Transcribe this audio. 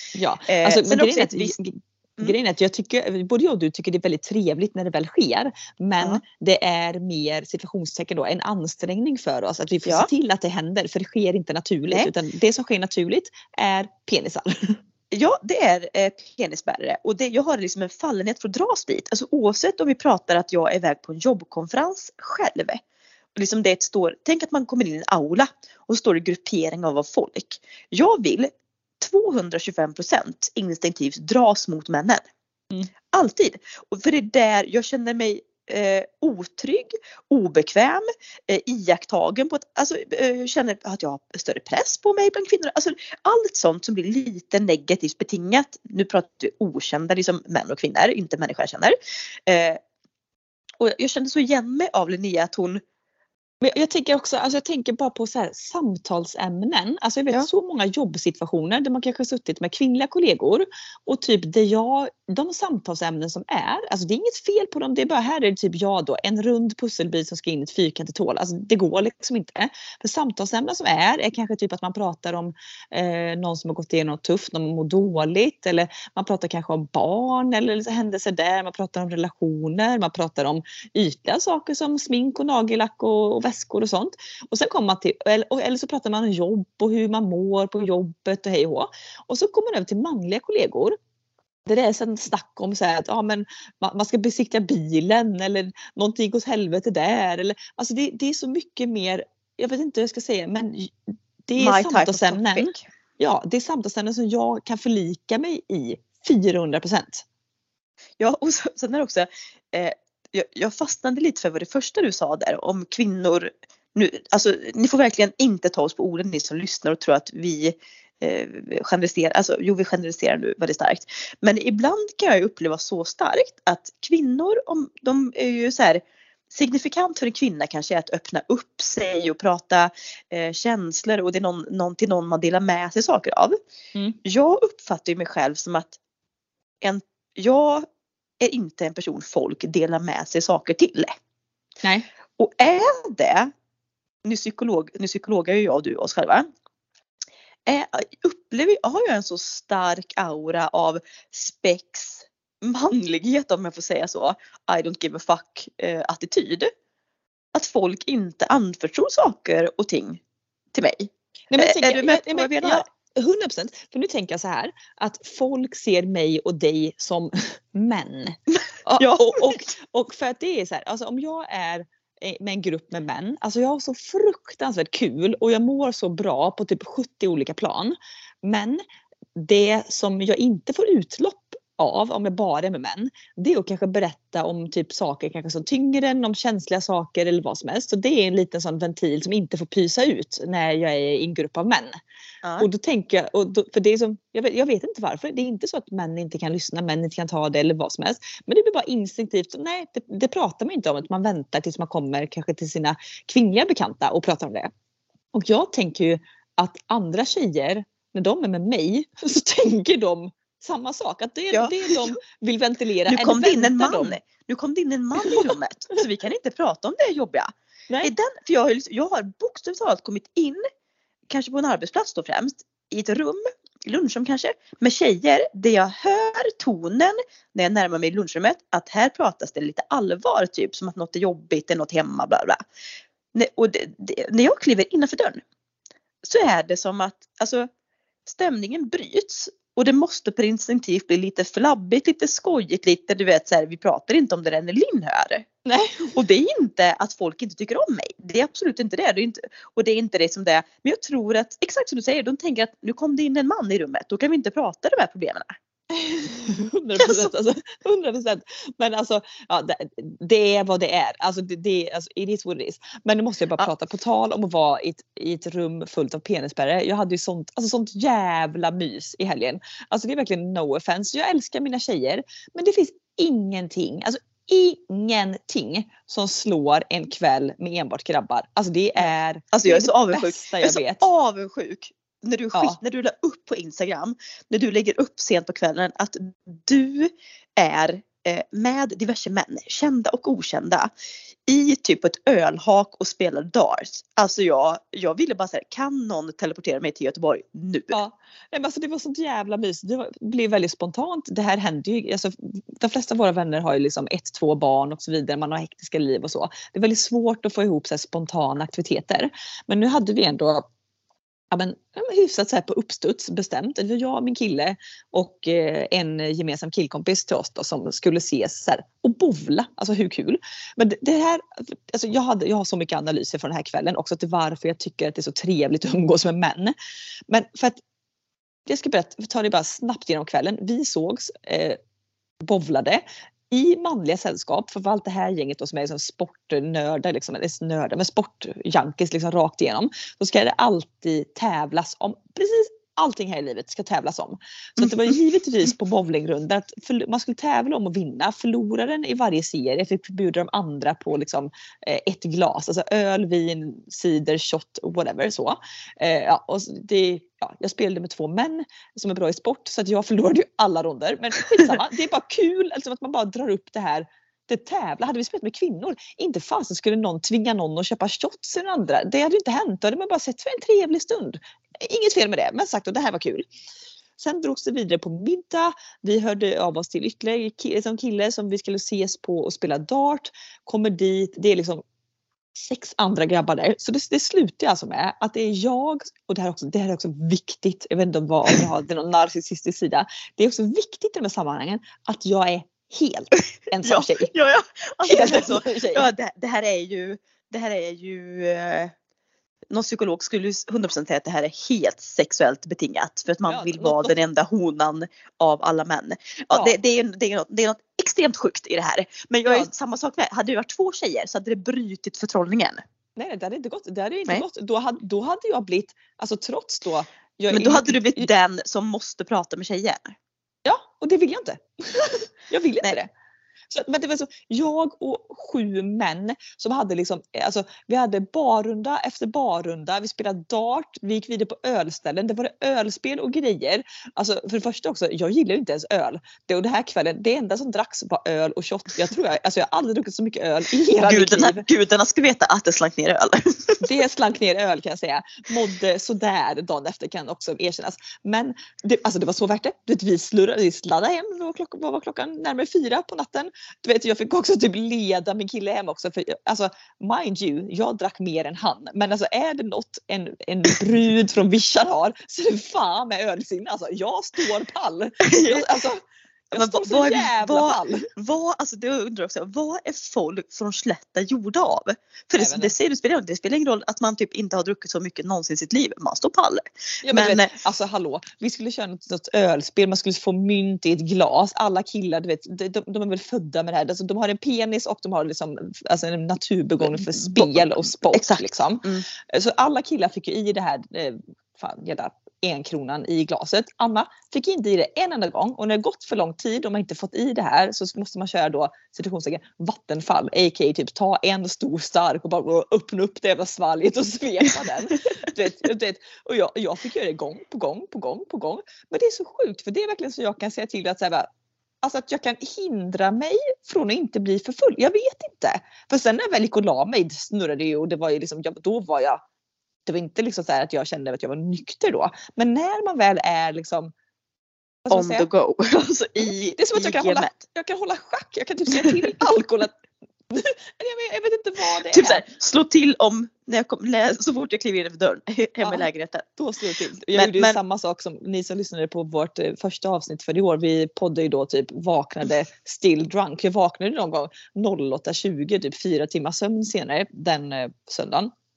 Ja, Eh, alltså, sen men också grejen är ett visst- Mm. grejen är att jag tycker, både jag och du tycker det är väldigt trevligt när det väl sker. Men Ja. det är mer situationstecken då, en anspänning för oss att vi får Ja. se till att det händer för det sker inte naturligt. Nej. Utan det som sker naturligt är penisar. Ja, det är eh, penisbärare och det, jag har liksom en fallenhet för att dras dit. Alltså oavsett om vi pratar att jag är iväg på en jobbkonferens själv. Och liksom det står, tänk att man kommer in i en aula och står det gruppering av folk. Jag vill 225% instinktivt dras mot männen. Mm. Alltid. Och för det är där jag känner mig eh, otrygg, obekväm, eh, iakttagen på ett, alltså eh, känner att jag har större press på mig bland kvinnor. Alltså allt sånt som blir lite negativt betingat. Nu pratar vi okända, liksom män och kvinnor, inte människor jag känner. Eh, och jag kände så igen mig av Linnea att hon, Men jag tänker också, alltså jag tänker bara på så här, samtalsämnen. Alltså jag vet Ja. så många jobbsituationer där man kanske har suttit med kvinnliga kollegor och typ det jag, de samtalsämnen som är, alltså det är inget fel på dem, det är bara här är det typ jag då, en rund pusselbit som ska in i ett fyrkantigt hål. Alltså det går liksom inte. För samtalsämnen som är, är kanske typ att man pratar om eh, någon som har gått igenom något tufft, någon mår dåligt eller man pratar kanske om barn eller liksom händelser där, man pratar om relationer, man pratar om ytliga saker som smink och nagellack och, och väskor och sånt. Och sen kommer man till, eller, eller så pratar man om jobb och hur man mår på jobbet och hej och hå. Och så kommer man över till manliga kollegor. Där det är sen snack om så här att ja, men man, ska besikta bilen eller någonting hos helvete där. Eller, alltså det, det är så mycket mer, jag vet inte hur jag ska säga men det är my samtalsämnen. Ja, det är samtalsämnen som jag kan förlika mig i 400 procent. Ja och så, sen är också, eh, jag, jag fastnade lite för vad det första du sa där om kvinnor. Nu, alltså, ni får verkligen inte ta oss på orden ni som lyssnar och tror att vi eh, generaliserar, alltså jo vi generaliserar nu väldigt starkt. Men ibland kan jag ju uppleva så starkt att kvinnor, om, de är ju så här signifikant för en kvinna kanske är att öppna upp sig och prata eh, känslor och det är någon, någon till någon man delar med sig saker av. Mm. Jag uppfattar ju mig själv som att en, jag är inte en person folk delar med sig saker till. Nej. Och är det, nu, psykolog, nu psykologar ju jag och du oss själva. Är, upplever, har jag en så stark aura av spex, manlighet om jag får säga så, I don't give a fuck eh, attityd. Att folk inte anförtror saker och ting till mig. Nej, men Är- tänker- är du med på vad jag men- menar? ja, 100 procent. För nu tänker jag så här att folk ser mig och dig som män. Ja. och, och, och för att det är så här, alltså om jag är eh, Eh, med en grupp med män. Alltså jag har så fruktansvärt kul och jag mår så bra på typ 70 olika plan. Men det som jag inte får utlopp av, om jag bara är med män, det är att kanske berätta om typ saker kanske som tynger en, om känsliga saker eller vad som helst. Så det är en liten sån ventil som inte får pysa ut när jag är i en grupp av män. Ja. Och då tänker jag, och då, för det är som, jag vet, jag vet inte varför, det är inte så att män inte kan lyssna, män inte kan ta det eller vad som helst. Men det blir bara instinktivt, nej det, det pratar man inte om, att man väntar tills man kommer kanske till sina kvinnliga bekanta och pratar om det. Och jag tänker ju att andra tjejer, när de är med mig, så tänker de samma sak. Att det, Ja. det de vill ventilera. Nu kom det in en man. de. Nu kom det in en man i rummet. Så vi kan inte prata om det jobbiga. I Nej. den, för jag, har, ju- jag har bokstavligt talat kommit in, kanske på en arbetsplats då främst, i ett rum, i lunchrum kanske, med tjejer där jag hör tonen när jag närmar mig lunchrummet att här pratas det lite allvar typ som att något är jobbigt, det är något hemma bla bla. Och det, det, när jag kliver innanför dörren så är det som att alltså, stämningen bryts och det måste på instinktivt bli lite flabbigt, lite skojigt, lite du vet så här, vi pratar inte om det där när Linn hör. Nej. Och det är inte att folk inte tycker om mig. Det är absolut inte det. det är inte, och det är inte det som det är. Men jag tror att, exakt som du säger, de tänker att nu kom det in en man i rummet. Då kan vi inte prata de här problemen. 100 procent. Alltså, 100%. Men alltså, ja, det, det är vad det är. Alltså, det, det, alltså, it is what it is. Men nu måste jag bara Ja. prata på tal om att vara i ett, i ett rum fullt av penisspärrar. Jag hade ju sånt, alltså, sånt jävla mys i helgen. Alltså det är verkligen no offense. Jag älskar mina tjejer. Men det finns ingenting, alltså ingenting som slår en kväll med enbart grabbar. Alltså det är, Alltså jag är så avundsjuk. bästa Jag är jag så vet. avundsjuk. När du, Ja. när du la upp på Instagram, när du lägger upp sent på kvällen att du är eh, med diverse män, kända och okända, i typ ett ölhak och spelar darts. Alltså jag, jag ville bara säga, kan någon teleportera mig till Göteborg nu? Ja, nej, men alltså det var sånt jävla mys. Det var, blev väldigt spontant. Det här händer ju, alltså, de flesta av våra vänner har ju liksom ett, två barn och så vidare. Man har hektiska liv och så. Det är väldigt svårt att få ihop så spontana aktiviteter. Men nu hade vi ändå ja, men, hyfsat så här på uppstuds bestämt. Det var jag min kille och eh, en gemensam killkompis till oss då, som skulle ses så här, och bovla. Alltså hur kul? Men det, det här, alltså jag, hade, jag har så mycket analyser från den här kvällen också till varför jag tycker att det är så trevligt att umgås med män. Men för att jag ska berätta, ta det bara snabbt genom kvällen. Vi sågs, eh, bovlade i manliga sällskap. För allt det här gänget då som är liksom sportnördar, liksom, eller nördar, men sportjunkies liksom rakt igenom. Då ska det alltid tävlas om precis allting här i livet ska tävlas om. Så att det var givetvis på bowlingrundan att man skulle tävla om att vinna. Förloraren i varje serie fick bjuda de andra på liksom, eh, ett glas. Alltså öl, vin, cider, shot, whatever. Så. Eh, ja, och det, ja, jag spelade med två män som är bra i sport så att jag förlorade ju alla ronder. Men skitsamma, det är bara kul alltså att man bara drar upp det här tävla. Hade vi spelat med kvinnor, inte fasen skulle någon tvinga någon att köpa shots i den andra. Det hade inte hänt. Då hade man bara sett för en trevlig stund. Inget fel med det, men sagt att det här var kul. Sen drogs det vidare på middag. Vi hörde av oss till ytterligare kille, som kille som vi skulle ses på och spela dart. Kommer dit, det är liksom sex andra grabbar där. Så det, det slutar alltså med att det är jag, och det här, är också, det här är också viktigt, jag vet inte om, vad, om jag har det är någon narcissistisk sida. Det är också viktigt i de här sammanhangen att jag är helt ensam Ja, tjej. ja, ja. Alltså, det, Helt ensam tjej. ja det, det här är ju, det här är ju eh, någon psykolog skulle ju 100% säga att det här är helt sexuellt betingat för att man Ja, vill vara den enda honan av alla män. Ja, Ja. Det, det, är, det, är något, det är något extremt sjukt i det här. Men jag är Ja. samma sak med, hade det varit två tjejer så hade det brutit förtrollningen. Nej, nej, det hade inte gått. Det hade inte Nej. gått. Då, hade, då hade jag blivit, alltså trots då. Jag, Men då hade du blivit den som måste prata med tjejer. Ja, och det vill jag inte. jag vill inte Nej. det. Så, men det var så, jag och sju män som hade liksom, eh, alltså, vi hade barrunda efter barrunda, vi spelade dart, vi gick vidare på ölställen, det var det ölspel och grejer. Alltså för det första också, jag gillar ju inte ens öl. Det, och det här kvällen, det enda som dracks var öl och shot. Jag tror jag, alltså jag har aldrig druckit så mycket öl i hela mitt Gudarna, liv. gudarna ska veta att det slank ner öl. Det slank ner öl kan jag säga. Mådde sådär dagen efter kan också erkännas. Men det, alltså det var så värt det. Vi, slurrade, vi sladdade hem, vad var klockan? Närmare fyra på natten. Du vet, jag fick också typ leda min kille hem också. För, alltså, mind you, jag drack mer än han. Men alltså, är det något en, en brud från vischan har så är det fan med ölsinne. Alltså, jag står pall. Alltså, Men vad- så vad är- jävla vad-. Vad, alltså det undrar också, vad är folk från Slätta gjorda av? För det, det, säger, det, spelar, det spelar ingen roll att man typ inte har druckit så mycket någonsin i sitt liv. Man står pall. Ja, men, Men- vet, alltså hallå, vi skulle köra något, något ölspel, man skulle få mynt i ett glas. Alla killar, du vet, de, de, de är väl födda med det här. Alltså, de har en penis och de har liksom, alltså, en naturbegåvning för spel och sport. Exakt. Liksom. Mm. Så alla killar fick ju i det här eh, fan, jävla enkronan i glaset. Anna fick inte i det en enda gång och när det gått för lång tid och man inte fått i det här så måste man köra då situationstecken vattenfall, a.k.a. typ ta en stor stark och bara öppna upp det jävla svalget och svepa den. Du vet, du vet, och jag, jag fick göra det gång på gång på gång på gång. Men det är så sjukt för det är verkligen så jag kan säga till att så här, Alltså att jag kan hindra mig från att inte bli för full. Jag vet inte. För sen när jag väl gick och la mig det snurrade ju och det var ju liksom, ja, då var jag det var inte liksom så här att jag kände att jag var nykter då. Men när man väl är liksom On säga? the go. alltså i, Det är som att jag kan, hålla, jag kan hålla schack. Jag kan typ säga till alkohol att jag, vet, jag vet inte vad det Typ är. såhär, slå till om när jag kom, så fort jag kliver innanför dörren hem Ja. i lägenheten. Då slår det till. Jag Men- gjorde men- samma sak som ni som lyssnade på vårt eh, första avsnitt för i år. Vi poddade ju då typ vaknade still drunk. Jag vaknade någon gång 08.20 typ fyra timmar sömn senare den eh, söndagen.